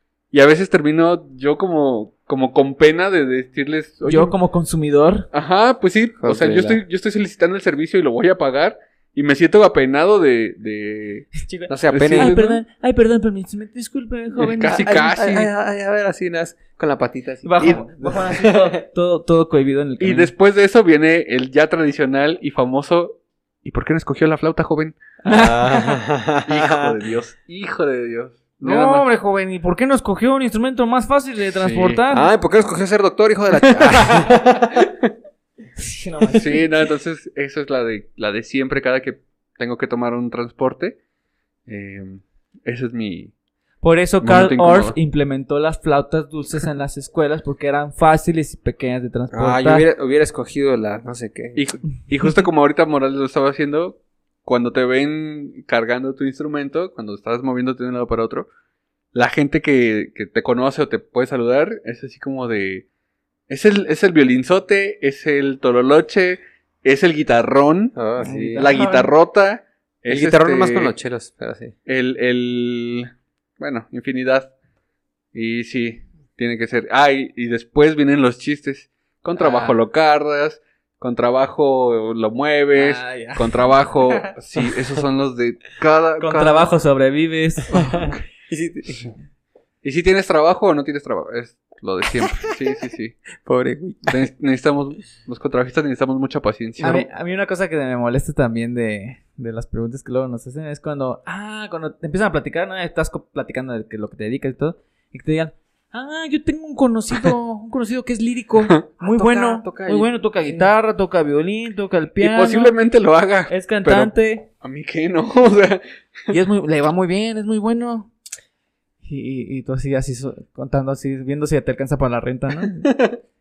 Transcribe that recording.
Y a veces termino yo como, como con pena de decirles, oye, Yo como consumidor, ajá, pues sí, o sea, yo Joder, la- estoy, yo estoy solicitando el servicio y lo voy a pagar. Y me siento apenado de... de... chico, No sé, Pues Sí, apenas. ay, ¿no? perdón, ay, perdón, por mi instrumento, disculpe, joven. Casi, Ay, casi. Ay, ay, ay, a ver, así, nas, con la patita. Así. Bajo, Y- bajo así, todo, todo, todo cohibido en el Y camino. después de eso viene el ya tradicional y famoso... ¿Y por qué no escogió la flauta, joven? Hijo de Dios, hijo de Dios. Nada más. No, hombre, joven, ¿y por qué no escogió un instrumento más fácil de transportar? Ay, ¿por qué escogió ser doctor, hijo de la chica? Sí, no manches. Sí, no, entonces eso es la de, la de siempre, cada que tengo que tomar un transporte. Eh, ese es mi... Por eso No, no Carl te incomoda. Orff implementó las flautas dulces en las escuelas porque eran fáciles y pequeñas de transportar. Ah, yo hubiera, hubiera escogido la no sé qué. Y, y justo como ahorita Morales lo estaba haciendo, cuando te ven cargando tu instrumento, cuando estás moviéndote de un lado para otro, la gente que, que te conoce o te puede saludar es así como de... Es el, es el violinzote, es el tololoche, es el guitarrón, Ah, La sí. la guitarrota. El es guitarrón este, más con los chelos, pero sí. el, el. Bueno, infinidad. Y sí, tiene que ser. Ah, y, y después vienen los chistes. Con trabajo Ah. lo cargas, con trabajo lo mueves, Ah, ya. con trabajo. Sí, esos son los de cada. Con cada- trabajo sobrevives. Y sí, ¿Y si tienes trabajo o no tienes trabajo? Es lo de siempre. Sí, sí, sí. Pobre güey. Ne- Necesitamos. Los contrabajistas necesitamos mucha paciencia. A mí, a mí una cosa que me molesta también de, de las preguntas que luego nos hacen es cuando, ah, cuando te empiezan a platicar, ¿no? Estás co- platicando de que lo que te dedicas y todo, y que te digan, ah, yo tengo un conocido, un conocido que es lírico, muy Ah, toca- bueno, toca muy y- bueno, toca sí. guitarra, toca violín, toca el Y piano, posiblemente lo haga. es cantante, A mí que no. O sea, y es muy, le va muy bien, es muy bueno. Y, y- y tú así, así, so- contando así, viendo si te alcanza para la renta, ¿no?